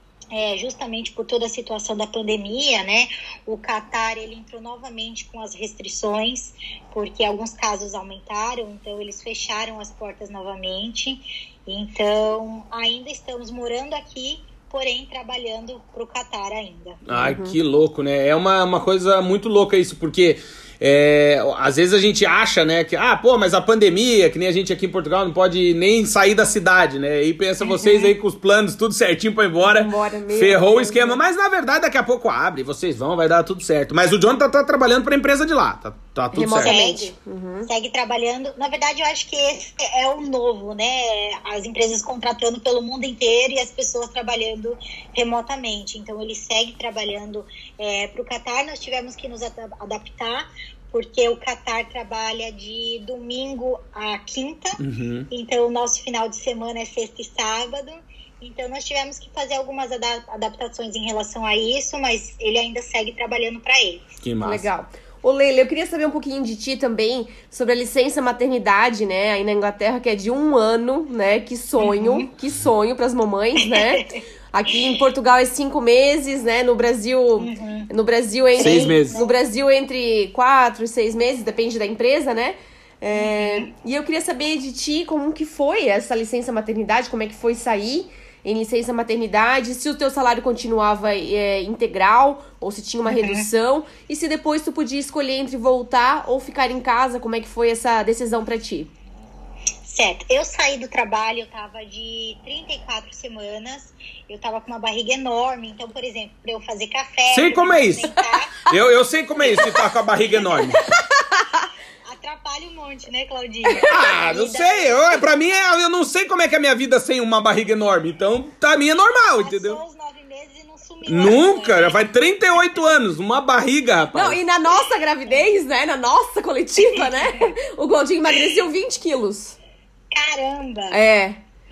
é, justamente por toda a situação da pandemia, né? O Qatar ele entrou novamente com as restrições, porque alguns casos aumentaram, então eles fecharam as portas novamente. Então, ainda estamos morando aqui, porém trabalhando para o Qatar ainda. Ai, uhum. que louco, né? É uma, uma coisa muito louca isso, porque é, às vezes a gente acha, né, que, ah, pô, mas a pandemia, que nem a gente aqui em Portugal, não pode nem sair da cidade, né? E pensa vocês aí com os planos tudo certinho pra ir embora. embora mesmo, ferrou o esquema. Mas na verdade, daqui a pouco abre, vocês vão, vai dar tudo certo. Mas o Jonathan tá, tá trabalhando pra empresa de lá, tá, tá tudo certo. Segue, uhum. segue trabalhando. Na verdade, eu acho que esse é o novo, né? As empresas contratando pelo mundo inteiro e as pessoas trabalhando remotamente. Então, ele segue trabalhando é, pro Qatar. Nós tivemos que nos adaptar porque o Qatar trabalha de domingo a quinta, uhum. então o nosso final de semana é sexta e sábado. Então nós tivemos que fazer algumas adaptações em relação a isso, mas ele ainda segue trabalhando para ele. Que massa. Legal. Ô Leila, eu queria saber um pouquinho de ti também sobre a licença maternidade, né, aí na Inglaterra, que é de um ano, né? Que sonho, uhum. que sonho para as mamães, né? Aqui em Portugal é cinco meses, né? No Brasil, uhum. no Brasil entre seis meses. No Brasil entre quatro e seis meses, depende da empresa, né? É, uhum. E eu queria saber de ti como que foi essa licença maternidade, como é que foi sair em licença maternidade, se o teu salário continuava é, integral ou se tinha uma uhum. redução e se depois tu podia escolher entre voltar ou ficar em casa, como é que foi essa decisão para ti? Certo. Eu saí do trabalho, eu tava de 34 semanas, eu tava com uma barriga enorme, então, por exemplo, para eu fazer café. Sei como é isso. eu, eu sei como é isso, tá com a barriga enorme. Atrapalha um monte, né, Claudinha? Ah, não sei. Eu, pra mim, é, eu não sei como é que é a minha vida sem uma barriga enorme. Então, pra mim é normal, Passou entendeu? Os nove meses e não sumiu. Nunca, já faz 38 anos, uma barriga, rapaz. Não, e na nossa gravidez, né, na nossa coletiva, né, o Claudinho emagreceu 20 quilos. Caramba! É.